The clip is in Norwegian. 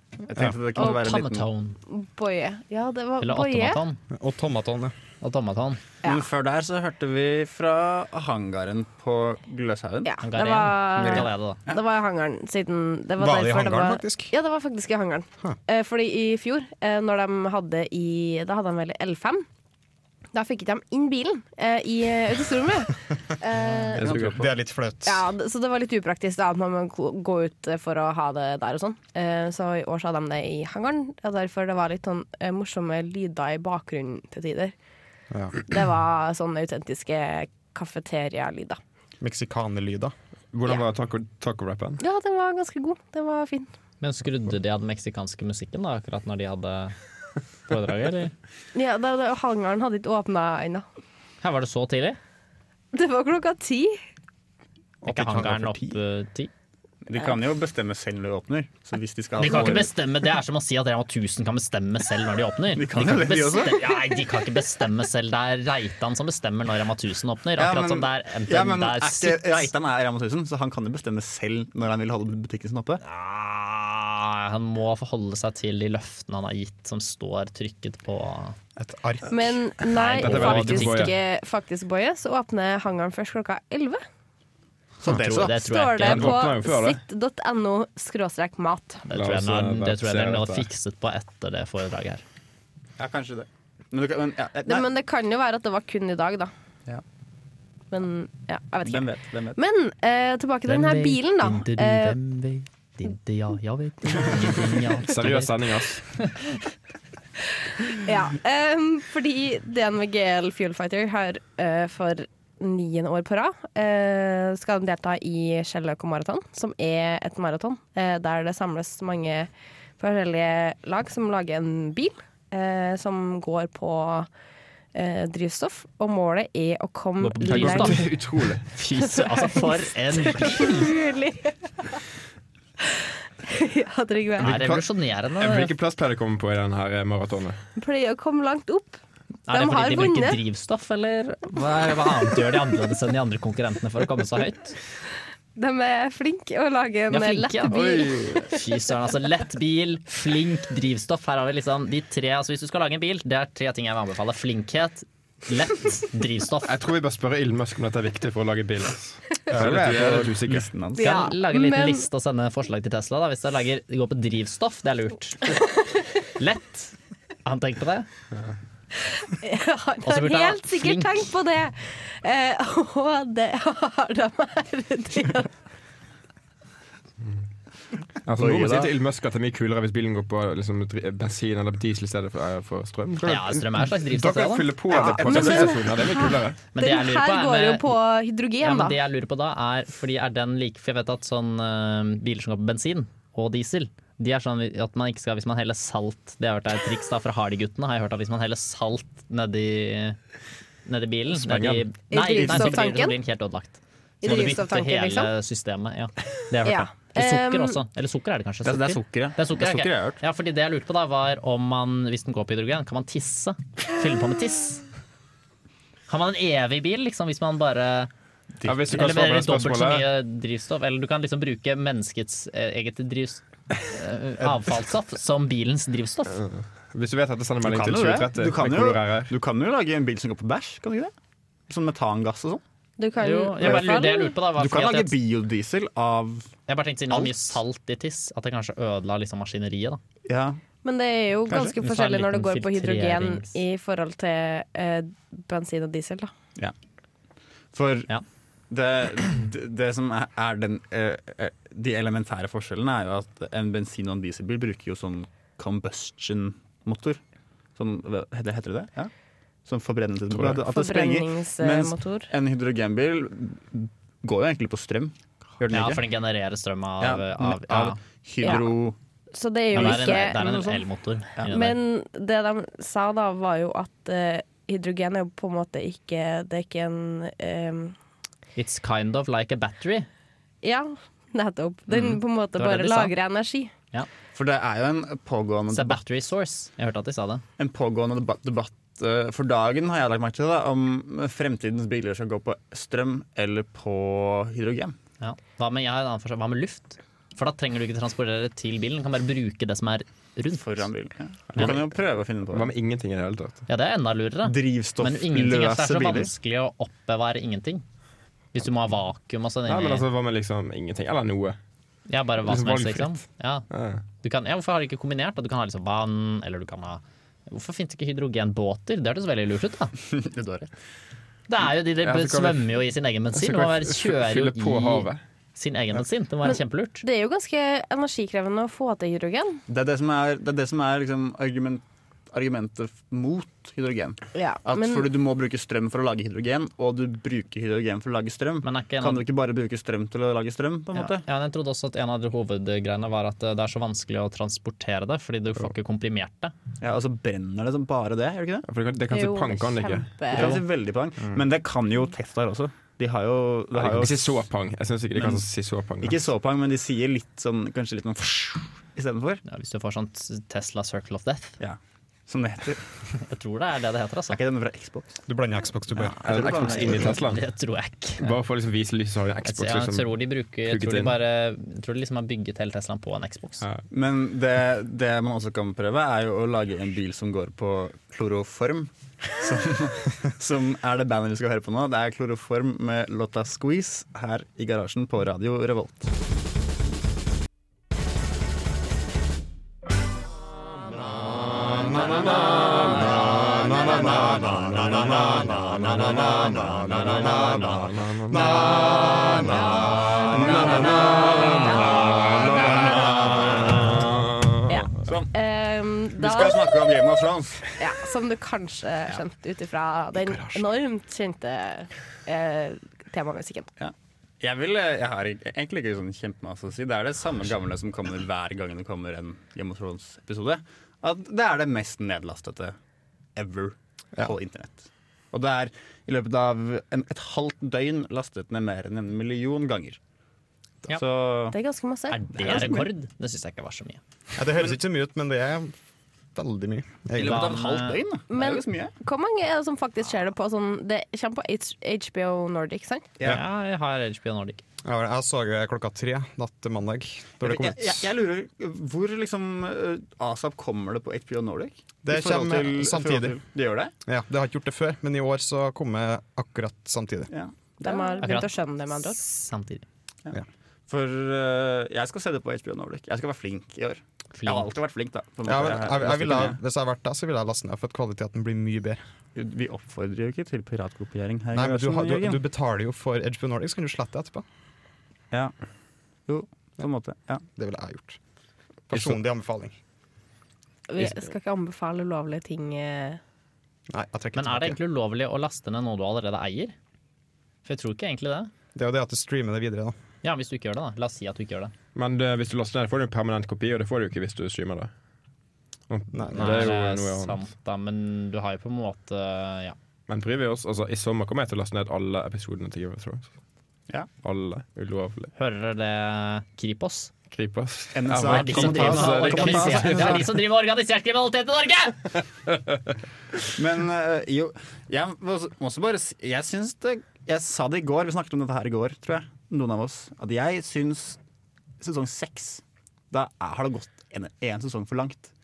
Jeg tenkte det kunne Og være en liten Tomatone. Boje. Ja, det var Eller Boje. automaton. Og tomaton, ja. Men før der så hørte vi fra hangaren på Gløshaugen. Ja, det var, det var i hangaren siden det var, Var det i derfor hangaren, var, faktisk? Ja, det var faktisk i hangaren. Eh, fordi i fjor, eh, når de hadde i Da hadde de vel L5. Da fikk ikke de inn bilen eh, i eh, auditoriet. Eh, Det er litt flaut. ja, d- så det var litt upraktisk da, at man må gå- gå ut eh, for å ha det der og sånn. Eh, så i år så hadde de det i hangaren, og derfor det var litt sånn eh, morsomme lyder i bakgrunnen til tider. Ja. Det var sånne autentiske kafeteria-lyder. Meksikanerlyda. Hvordan var taco- taco-rappen? Ja, den var ganske god. Den var fin. Men skrudde de av den meksikanske musikken da, akkurat når de hadde foredraget, eller? Ja, da, da, Hangaren hadde ikke åpna ennå. Her var det så tidlig? Det var klokka ti. Er ikke hangaren oppe ti? De kan jo bestemme selv når de åpner. Så hvis de skal ha De kan noe- ikke bestemme, Det er som å si at Rema 1000 kan bestemme selv når de åpner. De kan ikke det, de også. bestemme, Nei, de kan ikke bestemme selv. Det er Reitan som bestemmer når Rema 1000 åpner. Ja, Akkurat men- som det er MTN. ja, men det er er ikke sitt. Reitan er Rema 1000, så han kan jo bestemme selv når han vil holde butikken sin oppe. Ah, Han må forholde seg til de løftene han har gitt, som står trykket på Et ark. Men nei, dette var faktisk, viktig. ikke- faktisk Boje, så åpner hangaren først klokka elleve. Så det, så. Det Står tror jeg ikke. det Den åpner jo på før det. sitt.no skråstrek mat. Det tror jeg, La oss, den- eh, det tror jeg se den har dette. fikset på etter det foredraget her. Ja, kanskje det. Men, du kan, men, ja, eh, Det, nei, men det kan jo være at det var kun i dag, da. Ja. Men ja, jeg vet ikke. hvem vet? Hvem vet? Men eh, tilbake til den her bilen, da. Eh, Seriøs sending, ass. ja, ehm, fordi DNV GL Fuel Fighter har eh, for niende år på rad eh, skal de delta i Skjelløko-maraton, som er et maraton eh, der det samles mange forskjellige lag som lager en bil eh, som går på eh, drivstoff, og målet er å komme Det er utrolig. Fy søren, altså for en Utrolig! ja, Trygve. Det er revolusjonerende. Eh, Hvilken plass pleier du å komme på i den her eh, maratonen? Pleier å komme langt opp. Er det De har fordi de bruker vunnet. drivstoff, eller hva, er- hva annet gjør de annerledes enn de andre konkurrentene for å komme så høyt? De er flinke å lage en Ja, flink, ja. lett bil. Fy søren, altså. Lett bil, flink drivstoff. Her har vi liksom de tre altså Hvis du skal lage en bil, det er tre ting jeg vil anbefale. Flinkhet, lett drivstoff. Jeg tror vi bør spørre Elon Musk om dette er viktig for å lage bil. ass. Jeg Ja, er litt- jeg er litt det er usikker. listen hans. Skal Ja, jeg lage en liten men- liste og sende forslag til Tesla da, hvis jeg lager, går på drivstoff. Det er lurt. Lett. Har han tenkt på det? Han Og så har burde jeg helt vært sikkert flink. tenkt på det! Eh, og det har de her. Det- Altså, nå Oi, må da. si til Elon Musk at det er mye kulere hvis bilen går på liksom, dri- bensin eller diesel i stedet for, eh, for strøm. Ja, strøm er et slags drivstoff, Dere det, da. fyller på Ja, det på men- bensinstasjoner, det er mye kulere. Men det jeg Den lurer på her er går jo med- på hydrogen, Ja, da. men det jeg lurer på da er Fordi er den like For jeg vet at sånn eh, biler som går på bensin og diesel de er sånn at man ikke skal, Hvis man heller salt Det har jeg hørt er et triks da fra Hardy-guttene. har jeg hørt at Hvis man heller salt nedi nedi bilen. Spengen. Nedi, I nei, nei, så blir drivstofftanken? det blir helt ødelagt. I Så må du bytte drivstofftanken, hele liksom? systemet. Ja, det har jeg hørt. Ja. ja. Og sukker Um, også. Eller sukker er det kanskje? Det er- det er sukker, ja. Det er sukker, Det er sukker ok. jeg har hørt. Ja, fordi det jeg lurte på da, var om man, hvis den går på hydrogen, kan man tisse? Fylle på med tiss? Har man en evig bil, liksom, hvis man bare Ja, hvis du kan Eller svare på mer det dobbelt så spørsmålet. mye drivstoff. Eller du kan liksom bruke menneskets eh, eget drivs... eh, avfallsstoff som bilens drivstoff. Hvis du vet at det sender melding kan til jo det. 2030 Du kan med jo- kolorærer. Du kan jo lage en bil som går på bæsj, kan du ikke det? Sånn metangass og sånn. Du kan Jo, jeg bare lurer- det jeg lurer på da, var Du kan fordi at lage jeg- biodiesel av Jeg bare tenkte siden det var mye Alt. salt i tiss, at det kanskje ødela liksom maskineriet. da. ja. Men det er jo Kanskje. ganske Hvis det er en forskjellig når det liten går på hydrogen sånn filtrerings- i forhold til eh, bensin og diesel, da. For det, det, det som er, er den eh, eh, De elementære forskjellene er jo at en bensin- og en dieselbil bruker jo sånn combustion-motor. Sånn, hva- heter heter det det? Ja? Sånn Tror forbrennelsesmotor. jeg. At, at det sprenger. Forbrenningsmotor. Mens en hydrogenbil går jo egentlig på strøm. Gjør den Ja, ikke? for den genererer strøm av, Ja, av, av ja. hydro... Så det er jo Men det er en- ikke det er en noe sånt. elmotor inni der. Men det de sa da, var jo at eh, hydrogen er jo på en måte ikke Det er ikke en eh, It's kind of like a battery. Ja, nettopp. Den Mm. på en måte Det bare var det de sa. lagrer energi. For det er jo en pågående It's a battery source. Jeg hørte at de sa det. en pågående deba- debatt eh, for dagen, har jeg lagt merke til, da, om fremtidens biler skal gå på strøm eller på hydrogen. Ja. Hva, med, jeg har et annet forslag. Hva med luft? For da trenger du ikke transportere det til bilen, du kan bare bruke det som er rundt. Foran bilen, ja. Du kan jo prøve å finne på det. Hva med ingenting i det hele tatt? Ja, det er enda lurere. Men ingenting er så, det er så Drivstoffløse biler. vanskelig å oppbevare ingenting. Hvis du må ha vakuum og sånn. Nei, inni- men altså, hva med liksom ingenting? Eller noe. Ja, bare hva Liksom som helst, liksom. valgfritt. Ja. Du kan, ja, hvorfor har de ikke kombinert? At du kan ha liksom vann, eller du kan ha Hvorfor finnes det ikke hydrogenbåter? Det hørtes veldig lurt ut, da. du har rett. Det er jo, de, de Ja, så kan vi- svømmer jo i sin egen bensin. så Du kan må vi være, f- kjører fylle jo på i havet. sin egen bensin. Det må Men være kjempelurt. Det er jo ganske energikrevende å få til hydrogen. Det er det som er, det er, det som er liksom argument, argumentet f- mot hydrogen. Ja, At men- fordi du må bruke strøm for å lage hydrogen, og du bruker hydrogen for å lage strøm. ikke en Kan av- du ikke bare bruke strøm til å lage strøm, på en Ja. måte? Ja, men jeg trodde også at en av de hovedgreiene var at eh, det er så vanskelig å transportere det, fordi du får ikke komprimert det. Ja, og så brenner det som bare det, gjør det ikke det? for det kan, det kan se Jo, pang, det kan det ikke? kjempe- Det kan se veldig pang, men det kan jo Tesla også. De har jo, de Nei, har det jo kan ikke si så pang. Jeg synes Mm. ikke det Men- kan si så pang. da. Ikke så pang, men de sier litt sånn, kanskje litt sånn istedenfor. Ja, hvis du får sånn Tesla Circle of Death. Ja. Som det heter. Jeg tror det er det det heter, altså. Er ikke den fra Xbox? Du blander Xbox, du bør. Er det en Xbox inni Teslaen? Det tror jeg ikke. Bare for å liksom vise lyset, så har du en Xbox. jeg liksom, tror de bruker Jeg plugget tror de inn. bare jeg tror de liksom har bygget hele Teslaen på en Xbox. Men det, det man også kan prøve, er jo å lage en bil som går på kloroform. Som, som er det bandet vi skal høre på nå. Det er kloroform med låta 'Squeeze' her i garasjen på Radio Revolt. Ja. Sånn. Ehm, Vi da- skal snakke om Game of Thrones. Ja, som du kanskje skjønte ut ifra den enormt kjente eh, temamusikken. Jeg, vil, eh, jeg har egentlig ikke sånn kjempemasse å si. Det er det samme gamle som kommer hver gang det kommer en Game of Thrones-episode. At det er det mest nedlastete ever på internett. Og det er i løpet av en, et halvt døgn lastet ned mer enn en million ganger. Ja. Så Det er ganske masse. Er det altså, rekord? Det syns jeg ikke var så mye. Ja, det høres ikke så mye ut, men det er veldig mye. I løpet av et halvt døgn, da. Men hvor mange er det som faktisk ser det på sånn Det kommer på H HBO Nordic, sant? Ja, jeg har HBO Nordic. Jeg så det klokka tre natt til mandag. Da det kom jeg, ut. jeg, jeg lurer Hvor liksom eh, ASAP kommer det på HBO Nordic? I Det forhold kommer til- i forhold samtidig. til- Det gjør det? Ja, det har ikke gjort det før, men i år så kommer akkurat samtidig. Ja. De har begynt Akkurat. å skjønne det, med andre ord. Samtidig. Ja. For eh, jeg skal se det på HBO Nordic. Jeg skal være flink i år. Jeg har alltid vært flink, da. på en Ja, måte. men Jeg- jeg, jeg jeg ville, laster ikke hvis jeg hadde vært der, så ville jeg lastet ned, for at kvaliteten blir mye bedre. ned. Vi oppfordrer jo ikke til piratkopiering her. i Nei, men du, garasjen, har- du, Jørgen. du betaler jo for HBO Nordic, så kan du slette det etterpå. Ja. Jo, på en måte. Ja. Det ville jeg gjort. Personlig anbefaling. Vi skal ikke anbefale ulovlige ting. eh. Nei, jeg trekker Men er tilbake. det egentlig ulovlig å laste ned noe du allerede eier? For jeg tror ikke egentlig det. Det er jo det at du streamer det videre, da. Ja, hvis du ikke gjør det, da. La oss si at du ikke gjør det. Men det, hvis du laster ned, får du en permanent kopi, og det får du ikke hvis du streamer det. Og Nei, det er jo Nei, noe annet. sant, da, men du har jo på en måte Ja. Men Previous, altså i sommer kommer jeg til å laste ned alle episodene til Game of Thrones. Ja. Alle. Ulovlig. Hører dere det? Kripos? Kripos. NSA, Ja, men de som driver med Kripos, eh, organisert- Kripos. Det er de som driver med organisert kriminalitet i Norge! Men eh, jo, jeg må også- må også bare si Jeg syns det Jeg sa det i går, vi snakket om dette her i går, tror jeg. Noen av oss. At jeg syns sesong seks Da er, har det gått en, en sesong for langt.